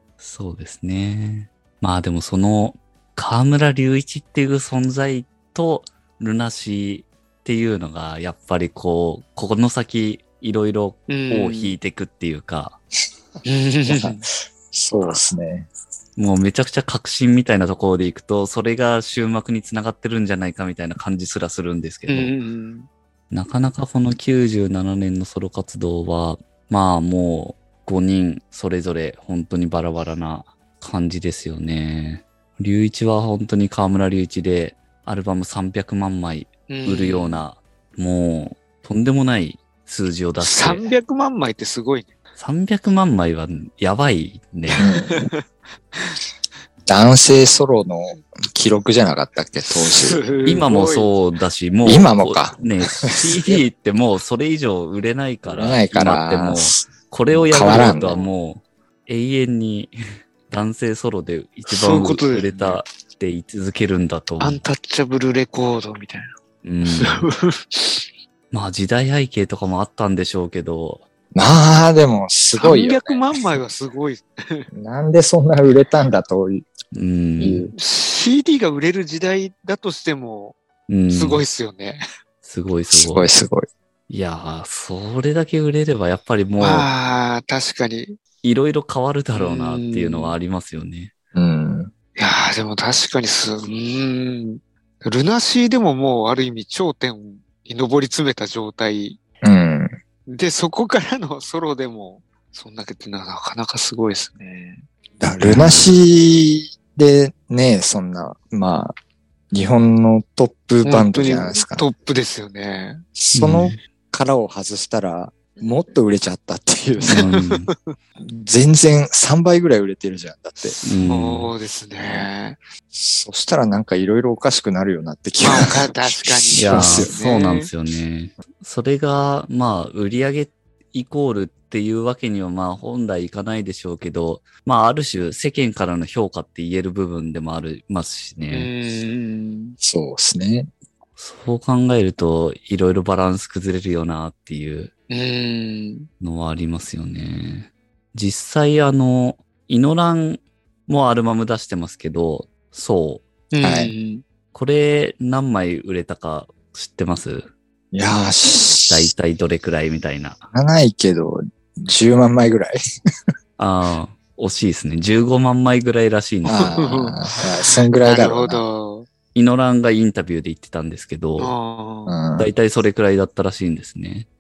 そうですね。まあでもその河村隆一っていう存在とルナシーっていうのがやっぱりこう、ここの先いろいろう尾んを引いていくっていうか、そうですね。もうめちゃくちゃ革新みたいなところでいくと、それが終幕につながってるんじゃないかみたいな感じすらするんですけうど、んうんうんなかなかこの97年のソロ活動はまあもう5人それぞれ本当にバラバラな感じですよね。隆一は本当に河村隆一でアルバム300万枚売るような、もうとんでもない数字を出して、 300万枚ってすごいね。 300万枚はやばいね。 男性ソロの記録じゃなかったっけ、当時。今もそうだし、もう。今もかね、CD ってもうそれ以上売れないから。ないか今ってもらう、これをや変わらるんとのはもう、永遠に 男性ソロで一そうい番うことだよね売れたって言い続けるんだと思アうン。タッチャブルレコードみたいな。うん、まあ時代背景とかもあったんでしょうけど、。まあ、でも、すごいよ、 300万枚はすごい。なんでそんな売れたんだといううん CD が売れる時代だとしても、うん、すごいい。っすよね。すごいすすごごい。いすごい。いやー、それだけ売れればやっぱりもう、まあ、確かに。いいろいろ変わるだろうなっていうのはありますよね。うん。やー、でも確かにす、うーん。ルナシーでももうある意味頂点に上り詰めた状態。うん。で、そこからのソロでも、そんだけってのはなかなかすごいですね。だからルナシーでね、そんな、まあ、日本のトップバンドじゃないですか。本当にトップですよね。その殻を外したら、もっと売れちゃったっていう。うん全然3倍ぐらい売れてるじゃん。だっ て。そうですね。そしたらなんかいろいろおかしくなるよなって気がまあ、か確かに。いしやー、ますよねそうなんですよね。それが、まあ、売り上げイコールっていうわけには、まあ、本来いかないでしょうけど、まあ、ある種、世間からの評価って言える部分でもありますしうね。ん。そうですね。そう考えると、いろいろバランス崩れるよなっていううん。のはありますよね。実際、あの、イノランもアルバム出してますけど、そう。はこれ、何枚売れたか知ってますいやー、大知体どれくらいみたいな。らないけど、10万枚 ぐらい。ああ、惜しいですね。15万枚ぐらいらしいんですよ。ああ、そんぐらないだるろうほな。ど。イノランがインタビューで言ってたんですけど、あうんだいたいそれくらいだったらしいんですね。